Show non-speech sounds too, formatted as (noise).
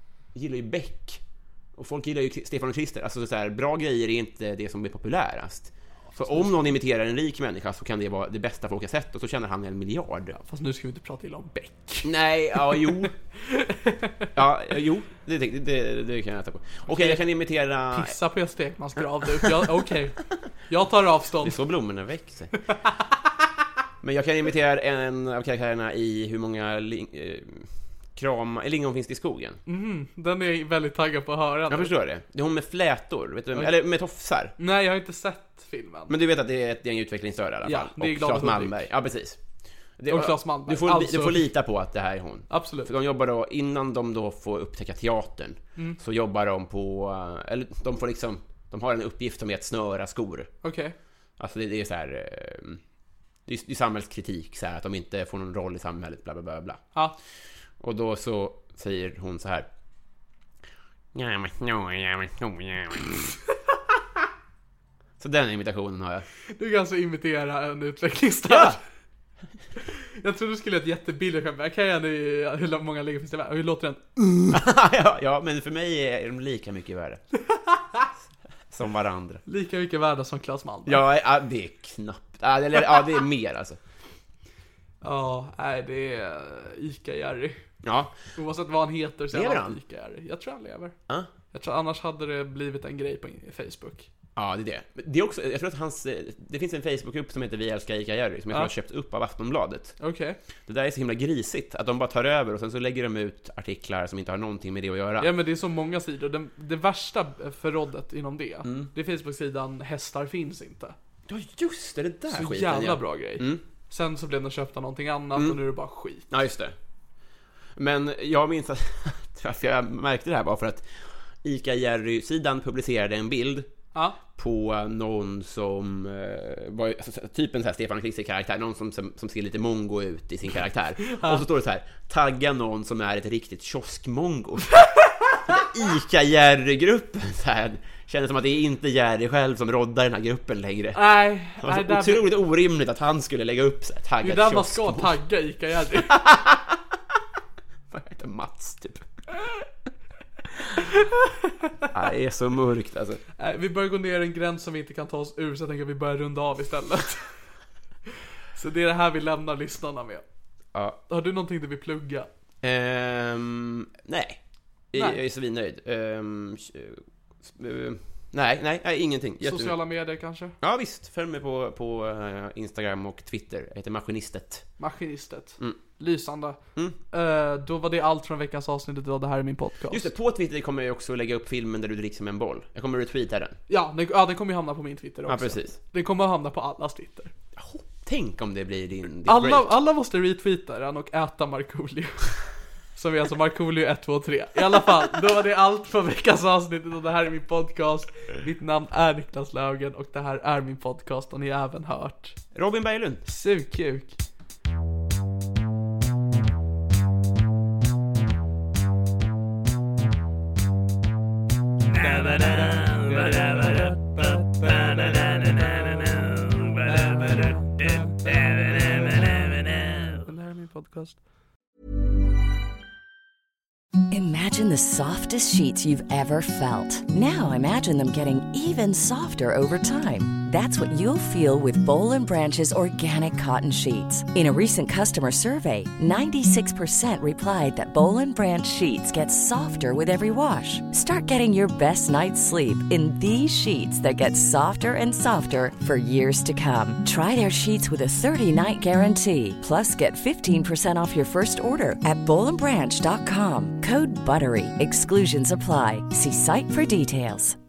gillar ju Beck. Och folk gillar ju Stefan och Krister. Alltså så här, bra grejer är inte det som är populärast. För om någon imiterar en rik människa så kan det vara det bästa folk har sett och så tjänar han en miljard. Fast nu ska vi inte prata illa om Beck. Nej, ja, jo. (laughs) ja, jo, det, det, det, det kan jag äta på. Okej, jag kan imitera... Pissa på Gösta Ekmans grav du. Jag- Okej. Jag tar Det är avstånd. så blommorna växer. (laughs) Men jag kan imitera en av karaktärerna i hur många ling, eh, kram, eh, lingon finns det i skogen. Mm. Den är jag väldigt taggad på att höra. nu. Jag förstår det. Det är hon med flätor, vet du, vem- eller med tofsar. Nej, jag har inte sett filmen. Men du vet att det är ett gäng utvecklingsstörda i alla Ja, fall. det är och Glada Claes Hudik. Malmberg. Ja, precis. Det- Och Claes Malmberg, Du får, alltså. du får lita på att det här är hon. Absolut. För de jobbar då, Mm. innan de då får upptäcka teatern, så jobbar de på, eh, eller de får liksom De har en uppgift som är att snöra skor. Okej. Alltså det, det är så här... eh, Det är, det är samhällskritik, så här, att de inte får någon roll i samhället, bla bla bla. bla. Ja. Och då så säger hon så här. (laughs) Så den imitationen har jag. (laughs) Du kan alltså imitera en utvecklingsstörd. (laughs) Jag trodde du skulle göra ett jättebilligt skämt, men jag kan ju ändå hur många lägen finns det i världen? Hur låter den? ja, ja, men för mig är de lika mycket (laughs) värre. Som varandra. Lika mycket värda som Claes Malmberg. Ja, ja, det är knappt. Ja, Eller ja, det är mer alltså. Ja, nej det är Ica-Jerry. Ja. Oavsett vad han heter så är Lever han han? alltid Ica-Jerry. Jag tror han lever. Ja. Jag tror annars hade det blivit en grej på Facebook. Ja, det är det. Men Det, är också, jag tror att hans, eh, det finns en Facebookgrupp som heter Vi älskar Ica Jerry, som jag tror Ja. har köpt upp av Aftonbladet. Okej. Det där är så himla grisigt, att de bara tar över och sen så lägger de ut artiklar som inte har någonting med det att göra. Ja men det är så många sidor. Den, det värsta förrådet inom det, Mm. det är Facebook-sidan Hästar finns inte. Ja, just det, det där Så skiten jävla ja. bra grej. Mm. Sen så blev den köpt av någonting annat och nu är det bara skit. Ja, just det. Men jag minns att, att (laughs) jag märkte det här bara för att Ica Jerry-sidan publicerade en bild Ja, på någon som eh, var alltså, typ en så här Stefan Krister-karaktär, någon som, som, som ser lite mongo ut (laughs) i sin karaktär. Och så står det så här, tagga någon som är ett riktigt kioskmongo. (laughs) Ica-Jerry-gruppen så här, känner som att det är inte Jerry själv som roddar den här gruppen längre. nej, Det var nej så där, otroligt orimligt att han skulle lägga upp så här, det är tagga där ett man ska kioskmongo. tagga (laughs) Ica-Jerry. Vad heter Mats typ? (laughs) Nej, det är så mörkt alltså. Nej, vi börjar gå ner en gräns som vi inte kan ta oss ur så jag tänker att vi börjar runda av istället. (laughs) så det är det här vi lämnar lyssnarna med. Ja. Har du någonting du vill plugga? Ehm, nej. Jag- Nej. Jag är svinnöjd. Ehm, eh, eh, nej, nej, nej, ingenting. Jättenöjd. Sociala medier kanske? Ja visst, följ mig på, på eh, Instagram och Twitter. Jag heter Maskinistet. Maskinistet? Mm. Lysande. Mm. Eh, då var det allt från veckans avsnitt av Det här är min podcast. Just det, på Twitter kommer jag också lägga upp filmen där du dricks som en boll. Jag kommer retweeta den. Ja, den, ja, den kommer ju hamna på min Twitter också. Ja, precis. Den kommer hamna på allas Twitter. Hopp, tänk om det blir din, ditt Alla, break. alla måste retweeta den och äta Markoolio. (laughs) Som är alltså Markoolio 1, 2, 3. I alla fall, då var det allt från veckans avsnitt och det här är min podcast. Mitt namn är Niklas Löfgren och det här är min podcast och ni har även hört Robin Berglund. Sugkuk. Det här är min podcast. Imagine the softest sheets you've ever felt. Now imagine them getting even softer over time. That's what you'll feel with Bowl and Branch's organic cotton sheets. In a recent customer survey, 96% replied that Bowl and Branch sheets get softer with every wash. Start getting your best night's sleep in these sheets that get softer and softer for years to come. Try their sheets with a 30-night guarantee. Plus, get 15% off your first order at bowlandbranch.com. Code BUTTERY. Exclusions apply. See site for details.